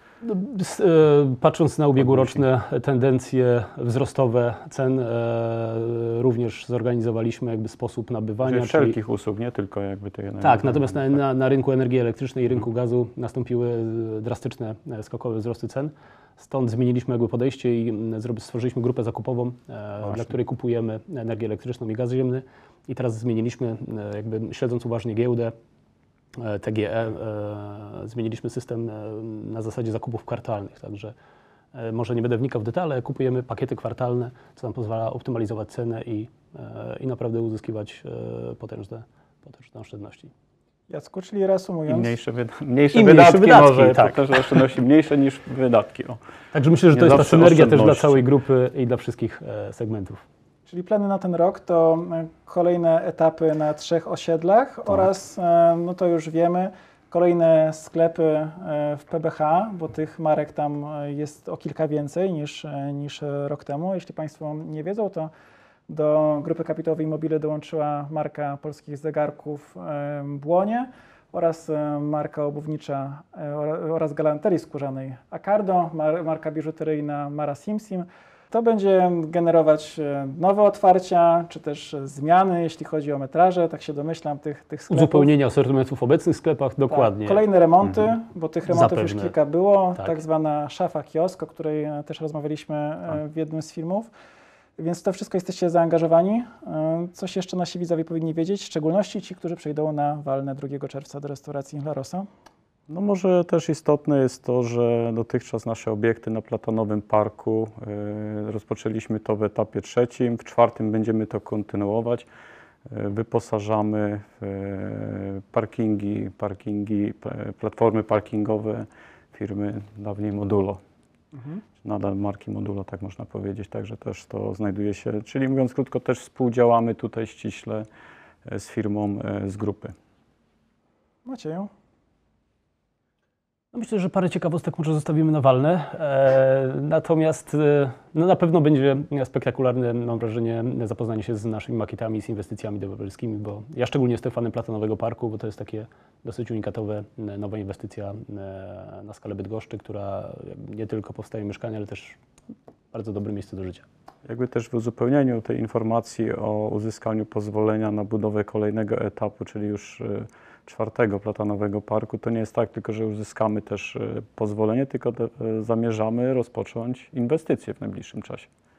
No, e, Patrząc na ubiegłoroczne tendencje wzrostowe cen, e, również zorganizowaliśmy jakby sposób nabywania. Czyli czyli- wszelkich usług, nie tylko jakby tych Tak, natomiast na, na, na rynku energii elektrycznej i rynku gazu nastąpiły e, drastyczne, e, skokowe wzrosty cen. Stąd zmieniliśmy jakby podejście i mm, stworzyliśmy grupę zakupową, e, Właśnie. dla której kupujemy energię elektryczną i gaz ziemny. I teraz zmieniliśmy, e, jakby śledząc uważnie giełdę TGE, e, zmieniliśmy system na zasadzie zakupów kwartalnych. Także może nie będę wnikał w detale, kupujemy pakiety kwartalne, co nam pozwala optymalizować cenę i, i naprawdę uzyskiwać potężne, potężne oszczędności. Jacku, czyli I reasumując, mniejsze, wyda mniejsze I mniejsze wydatki, wydatki, może, tak. to też oszczędności mniejsze niż wydatki. O. Także myślę, że Nie to jest ta synergia też dla całej grupy i dla wszystkich e, segmentów. czyli plany na ten rok to e, kolejne etapy na trzech osiedlach Tak. oraz, e, no to już wiemy, kolejne sklepy e, w PBH, bo tych marek tam e, jest o kilka więcej niż, e, niż rok temu. Jeśli Państwo nie wiedzą, to do grupy kapitałowej Mobile dołączyła marka polskich zegarków Błonie oraz marka obuwnicza e, ora- oraz galanterii skórzanej Acardo, mar- marka biżuteryjna Mara Simsim. To będzie generować e, nowe otwarcia, czy też zmiany, jeśli chodzi o metraże, tak się domyślam, tych, tych sklepów. Uzupełnienie asortymentu w obecnych sklepach, dokładnie. Tak, kolejne remonty, bo tych remontów już Zapewne. kilka było. Tak. Tak. zwana szafa kiosk, o której e, też rozmawialiśmy Tak. w jednym z filmów. Więc to wszystko jesteście zaangażowani. E, Coś jeszcze nasi widzowie powinni wiedzieć, w szczególności ci, którzy przejdą na walne 2 czerwca do restauracji La Rosa. No może też istotne jest to, że dotychczas nasze obiekty na Platonowym Parku y, rozpoczęliśmy to w etapie trzecim, w czwartym będziemy to kontynuować. e, wyposażamy w e, parkingi, parkingi, platformy parkingowe firmy dawniej Modulo. Mhm. Nadal marki Modulo, tak można powiedzieć, także też to znajduje się, czyli mówiąc krótko, też współdziałamy tutaj ściśle e, z firmą e, z grupy. Macieju? No myślę, że parę ciekawostek może zostawimy na walne. E, natomiast e, no na pewno będzie spektakularne, mam wrażenie, zapoznanie się z naszymi makietami, z inwestycjami deweloperskimi, bo ja szczególnie jestem fanem Platonowego Parku, bo to jest takie dosyć unikatowe, e, nowa inwestycja na skalę Bydgoszczy, która nie tylko powstaje mieszkania, ale też bardzo dobre miejsce do życia. Jakby też w uzupełnieniu tej informacji o uzyskaniu pozwolenia na budowę kolejnego etapu, czyli już czwartego platanowego parku, to nie jest tak tylko, że uzyskamy też e, pozwolenie, tylko e, zamierzamy rozpocząć inwestycje w najbliższym czasie.